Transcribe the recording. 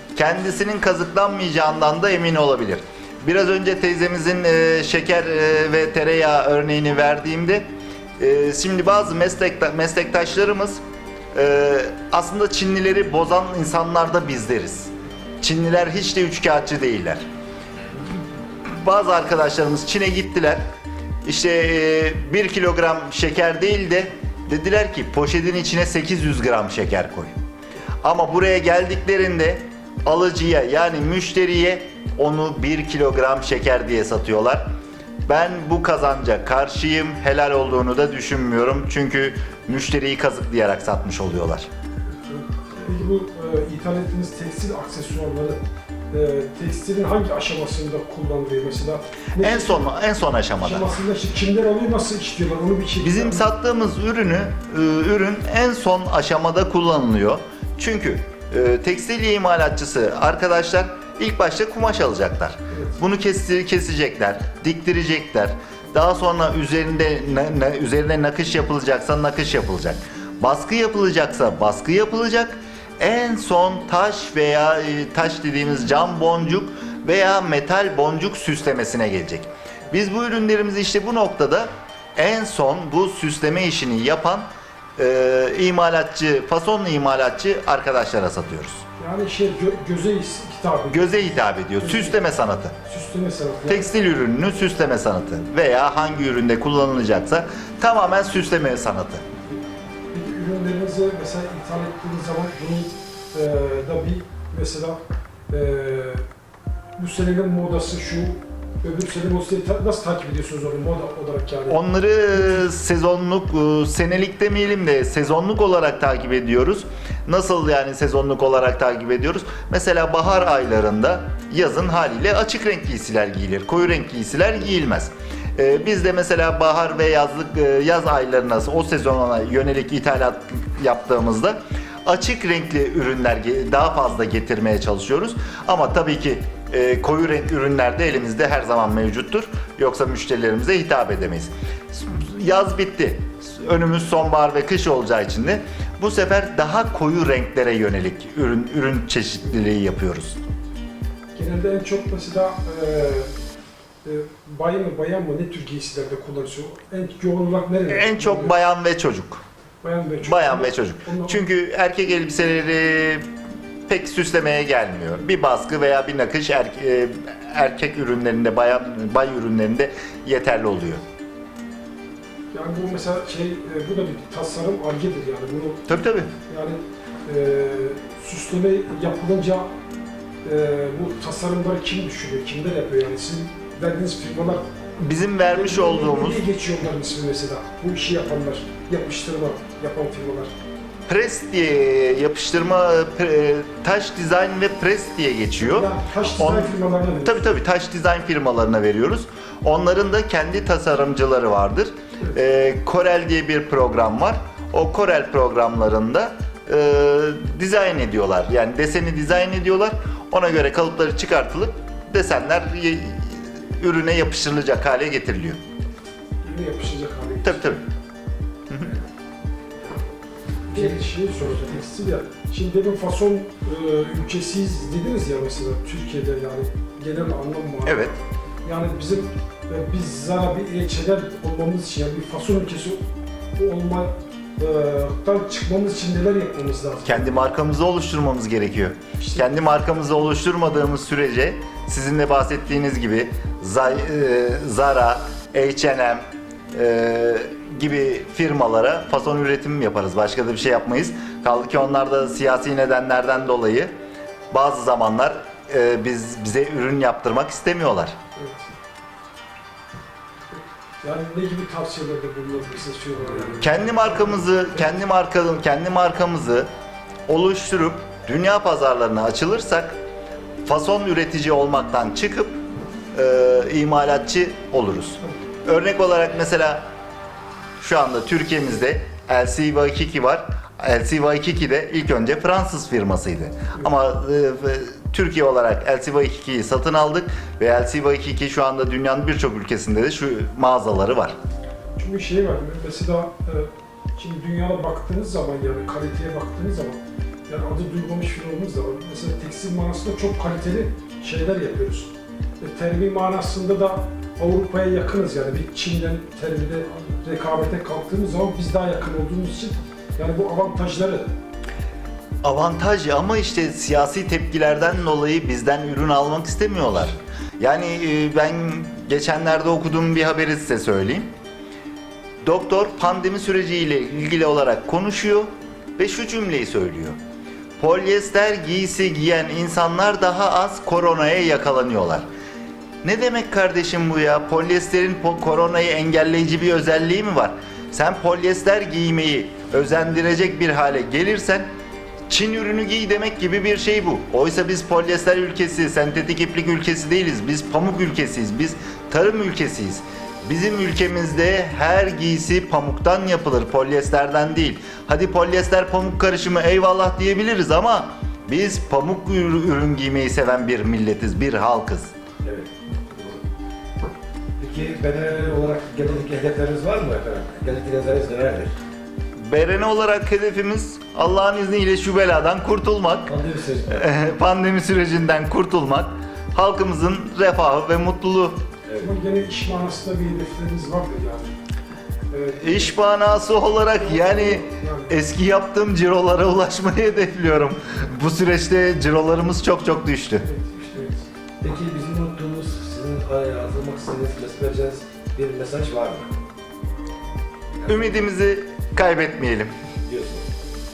Kendisinin kazıklanmayacağından da emin olabilir. Biraz önce teyzemizin e, şeker e, ve tereyağı örneğini verdiğimde e, şimdi bazı meslekta, meslektaşlarımız e, aslında Çinlileri bozan insanlar da bizleriz. Çinliler hiç de üçkağıtçı değiller. Bazı arkadaşlarımız Çin'e gittiler. İşte e, 1 kilogram şeker değil de dediler ki poşetin içine 800 gram şeker koy. Ama buraya geldiklerinde alıcıya yani müşteriye onu 1 kilogram şeker diye satıyorlar. Ben bu kazanca karşıyım. Helal olduğunu da düşünmüyorum. Çünkü müşteriyi kazıklayarak satmış oluyorlar. Peki bu e, ithal ettiğiniz tekstil aksesuarları e, tekstilin hangi aşamasında kullanılıyor mesela? Ne En son en son aşamada. aşamasında işte kimler alıyor, nasıl işliyorlar onu bir şey. Bizim sattığımız ürünü e, ürün en son aşamada kullanılıyor. Çünkü e, tekstil imalatçısı arkadaşlar ilk başta kumaş alacaklar. Evet. Bunu kesti, kesecekler, diktirecekler. Daha sonra üzerinde ne- ne- üzerine nakış yapılacaksa nakış yapılacak. Baskı yapılacaksa baskı yapılacak. En son taş veya e, taş dediğimiz cam boncuk veya metal boncuk süslemesine gelecek. Biz bu ürünlerimizi işte bu noktada en son bu süsleme işini yapan e, imalatçı, fasonlu imalatçı arkadaşlara satıyoruz. Yani şey gö- göze hitap ediyor. Göze hitap ediyor. Süsleme sanatı. Süsleme sanatı. Yani Tekstil ürününün süsleme sanatı veya hangi üründe kullanılacaksa tamamen süsleme sanatı. Ürünlerinizi mesela ithal ettiğiniz zaman bunun e, da bir mesela e, bu senenin modası şu, öbür senenin modası nasıl takip ediyorsunuz onu moda olarak yani? Onları sezonluk, e, senelik demeyelim de sezonluk olarak takip ediyoruz. Nasıl yani sezonluk olarak takip ediyoruz? Mesela bahar aylarında yazın haliyle açık renk giysiler giyilir. Koyu renk giysiler giyilmez. E, Biz de mesela bahar ve yazlık e, yaz aylarına o sezona yönelik ithalat yaptığımızda açık renkli ürünler daha fazla getirmeye çalışıyoruz. Ama tabii ki e, koyu renk ürünler de elimizde her zaman mevcuttur. Yoksa müşterilerimize hitap edemeyiz. Yaz bitti. Önümüz sonbahar ve kış olacağı için de bu sefer daha koyu renklere yönelik ürün ürün çeşitliliği yapıyoruz. Genelde en çok mesela e, bayan mı bayan mı ne tür giysilerde kullanıyorsun? En yoğun olarak nerede? En çok bayan ve çocuk. bayan ve çocuk. Bayan ve çocuk. Onlar- Çünkü erkek elbiseleri pek süslemeye gelmiyor. Bir baskı veya bir nakış erke- e, erkek ürünlerinde, bayan bay ürünlerinde yeterli oluyor. Yani bu mesela şey e, bu da bir tasarım argedir yani bunu Tabii tabii. yani e, süsleme yapılınca e, bu tasarımları kim düşünüyor, kimler yapıyor yani sizin verdiğiniz firmalar Bizim vermiş olduğumuz Ne geçiyor onların ismi mesela? Bu işi yapanlar, yapıştırma yapan firmalar. pres diye yapıştırma pre- taş dizayn ve pres diye geçiyor. Yani taş dizayn On- firmalarına veriyor. Tabii tabii taş dizayn firmalarına veriyoruz. Onların da kendi tasarımcıları vardır. Ee, Corel diye bir program var. O Corel programlarında e, dizayn ediyorlar. Yani deseni dizayn ediyorlar. Ona göre kalıpları çıkartılıp desenler y- ürüne yapıştırılacak hale getiriliyor. Yine yapışacak hale. Tabii tabii. Bir şey soracağım. Tekstil ya. Şimdi demin fason e, ülkesiyiz dediniz ya mesela Türkiye'de yani genel anlam var. Evet. Yani bizim e, biz zara bir elçiler olmamız için yani bir fason ülkesi olmaktan çıkmamız için neler yapmamız lazım? Kendi markamızı oluşturmamız gerekiyor. İşte- Kendi markamızı oluşturmadığımız sürece sizin de bahsettiğiniz gibi Zara, H&M e, gibi firmalara fason üretim yaparız. Başka da bir şey yapmayız. Kaldı ki onlar da siyasi nedenlerden dolayı bazı zamanlar e, biz bize ürün yaptırmak istemiyorlar. Evet. Yani ne gibi tavsiyelerde bulunabilirsiniz firmalara? Yani? Kendi markamızı, kendi markanın kendi markamızı oluşturup dünya pazarlarına açılırsak fason üretici olmaktan çıkıp e, imalatçı oluruz. Örnek olarak mesela şu anda Türkiye'mizde LC Waikiki var. LC Waikiki de ilk önce Fransız firmasıydı. Ama e, ve- Türkiye olarak LC Waikiki'yi satın aldık ve LC Waikiki şu anda dünyanın birçok ülkesinde de şu mağazaları var. Çünkü şey var mesela e, şimdi dünyada baktığınız zaman yani kaliteye baktığınız zaman yani adı duyulmamış firmamız da var. Mesela tekstil manasında çok kaliteli şeyler yapıyoruz. E, terimi manasında da Avrupa'ya yakınız yani bir Çin'den terimde rekabete kalktığımız zaman biz daha yakın olduğumuz için yani bu avantajları avantaj ama işte siyasi tepkilerden dolayı bizden ürün almak istemiyorlar. Yani e, ben geçenlerde okuduğum bir haberi size söyleyeyim. Doktor pandemi süreciyle ilgili olarak konuşuyor ve şu cümleyi söylüyor. Polyester giysi giyen insanlar daha az koronaya yakalanıyorlar. Ne demek kardeşim bu ya? Polyesterin po- koronayı engelleyici bir özelliği mi var? Sen polyester giymeyi özendirecek bir hale gelirsen Çin ürünü giy demek gibi bir şey bu. Oysa biz polyester ülkesi, sentetik iplik ülkesi değiliz. Biz pamuk ülkesiyiz. Biz tarım ülkesiyiz. Bizim ülkemizde her giysi pamuktan yapılır, polyesterden değil. Hadi polyester pamuk karışımı eyvallah diyebiliriz ama biz pamuk ür- ürün giymeyi seven bir milletiz, bir halkız. Evet. Peki bedel olarak gelecek hedefleriniz var mı efendim? Gelecek hedefleriniz nelerdir? Berene olarak hedefimiz Allah'ın izniyle şu beladan kurtulmak. Pandemi sürecinde. pandemi sürecinden kurtulmak, halkımızın refahı ve mutluluğu. Evet. ama gene iş manasında bir hedefleriniz vardır yani. Evet. İş manası olarak yani eski yaptığım cirolara ulaşmayı hedefliyorum. Bu süreçte cirolarımız çok çok düştü. Evet, işte evet. Peki bizim unuttuğumuz, sizin istediğiniz, vereceğiniz bir mesaj var mı? Ümidimizi kaybetmeyelim. Diyorsun.